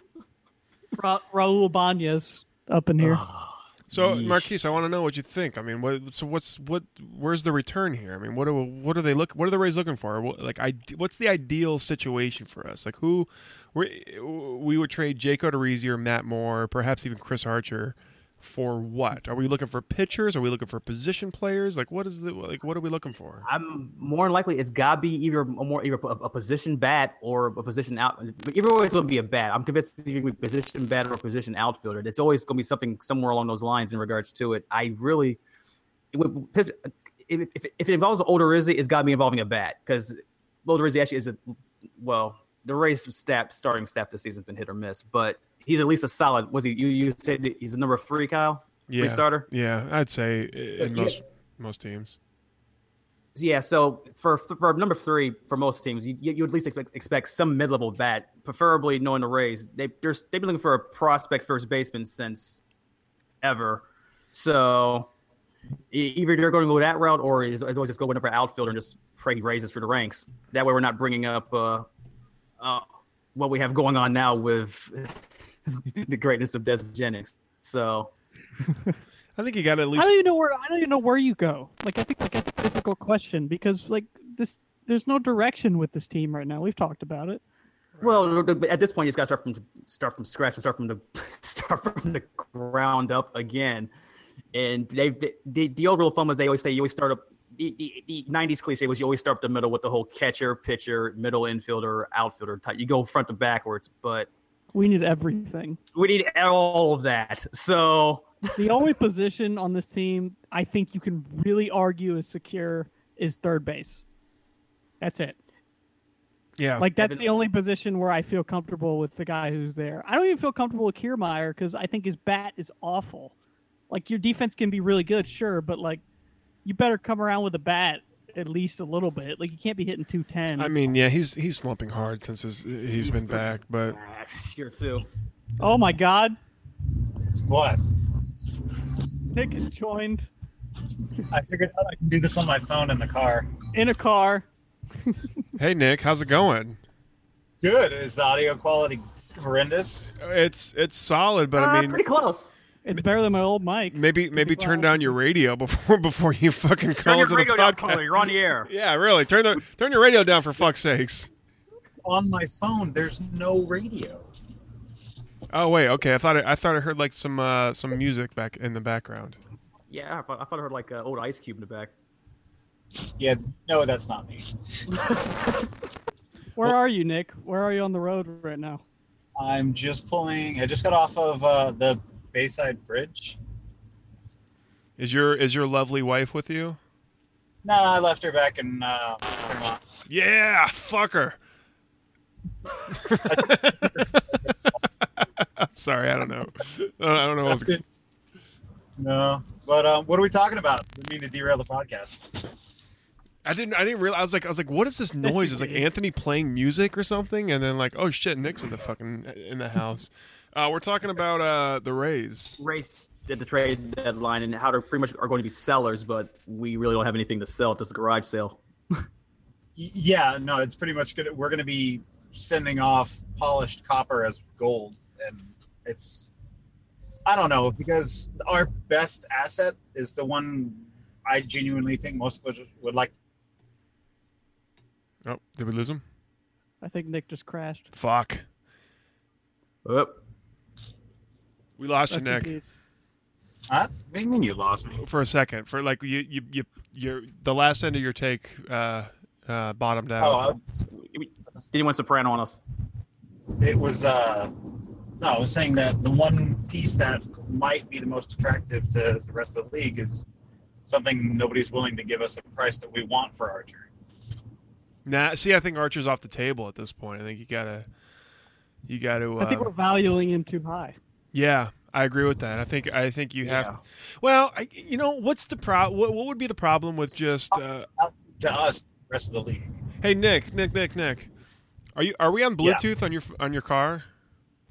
Ra- Raul Banez up in here. So Yeesh. Marquise, I want to know what you think. I mean, what, so what's what? Where's the return here? I mean, what do what are they look? What are the Rays looking for? What, like, I, what's the ideal situation for us? Like, who we we would trade Jake Odorizzi or Matt Moore, perhaps even Chris Archer, for what? Are we looking for pitchers? Are we looking for position players? Like, what is the like? What are we looking for? I'm more than likely it's gotta be either a more either a, a position bat or a position out. Either way, it's gonna be a bat. I'm convinced it's either gonna be a position bat or a position outfielder. It's always gonna be something somewhere along those lines in regards to it. I really, it would, if, if, if it involves older Izzy, it's gotta be involving a bat because older Izzy actually is a well. The Rays staff starting staff this season's been hit or miss, but he's at least a solid. Was he? You you said that he's a number three, Kyle, Yeah, three starter. yeah, I'd say in yeah. most most teams. Yeah, so for for number three, for most teams, you you at least expect, expect some mid level bat, preferably knowing the Rays. They they're, they've been looking for a prospect first baseman since ever, so e- either they're going to go that route, or as, as always, just go whatever outfielder and just pray he raises through the ranks. That way, we're not bringing up uh, uh, what we have going on now with the greatness of Des Jennings. So I think you got to at I least don't even know where I don't even know where you go. Like I think that's a difficult question because like this there's no direction with this team right now. We've talked about it. Well, but at this point, you just got to start from start from scratch and start from the start from the ground up again. And they, they the, the old rule of thumb was they always say you always start up. The, the, the 90s cliche was you always start up the middle with the whole catcher, pitcher, middle infielder, outfielder type. You go front to backwards, but We need everything. we need all of that. So The only position on this team I think you can really argue is secure is third base. That's it. yeah. Like that's the only position where I feel comfortable with the guy who's there. I don't even feel comfortable with Kiermaier because I think his bat is awful. Like your defense can be really good, sure, but like you better come around with a bat at least a little bit. Like you can't be hitting two ten. I mean, yeah, he's he's slumping hard since his, he's been back, but year two. Oh my god, What? Nick has joined I figured out I can do this on my phone in the car. in a car. hey, Nick, how's it going? Good. Is the audio quality horrendous? It's it's solid, but Uh, I mean, pretty close. It's better than my old mic. maybe maybe pretty turn loud. down your radio before before you fucking Turn call your into the radio down, podcast. Color. You're on the air. Yeah, really. Turn the turn your radio down for fuck's sakes. On my phone, there's no radio. Oh wait, okay. I thought I, I thought I heard like some uh, some music back in the background. Yeah, I thought I, thought I heard like uh, old Ice Cube in the back. Yeah, no, that's not me. Where are you, Nick? Where are you on the road right now? I'm just pulling. I just got off of uh, the Bayside Bridge. Is your is your lovely wife with you? No, I left her back in uh, Vermont. Yeah, fuck her. Sorry, I don't know. I don't know what's good. No, but um, what are we talking about? I mean to derail the podcast. I didn't. I didn't realize. I was like, I was like, what is this noise? It's like did. Anthony playing music or something, and then like, oh shit, Nick's in the fucking in the house. Uh, we're talking about uh, the Rays. race at the trade deadline and how they pretty much are going to be sellers, but we really don't have anything to sell at this garage sale. Y- Yeah, no, it's pretty much good. We're going to be sending off polished copper as gold, and it's I don't know because our best asset is the one I genuinely think most of us would like. Oh, did we lose him? I think Nick just crashed. Fuck, Oh, we lost you, Rest in Nick, peace. Huh? What do you mean you lost me? for a second. For like, you you you your the last end of your take uh, uh, bottomed out. Oh, I- didn't want Soprano on us. it was. uh No, I was saying that the one piece that might be the most attractive to the rest of the league is something nobody's willing to give us the price that we want for Archer. Nah, see, I think Archer's off the table at this point. I think you gotta, you gotta. Uh, I think we're valuing him too high. yeah, I agree with that. I think I think you have. Yeah. Well, I, you know, what's the pro? What, what would be the problem with just? Uh, To us, the rest of the league. Hey Nick, Nick, Nick, Nick. Are you are we on Yeah. Bluetooth on your on your car?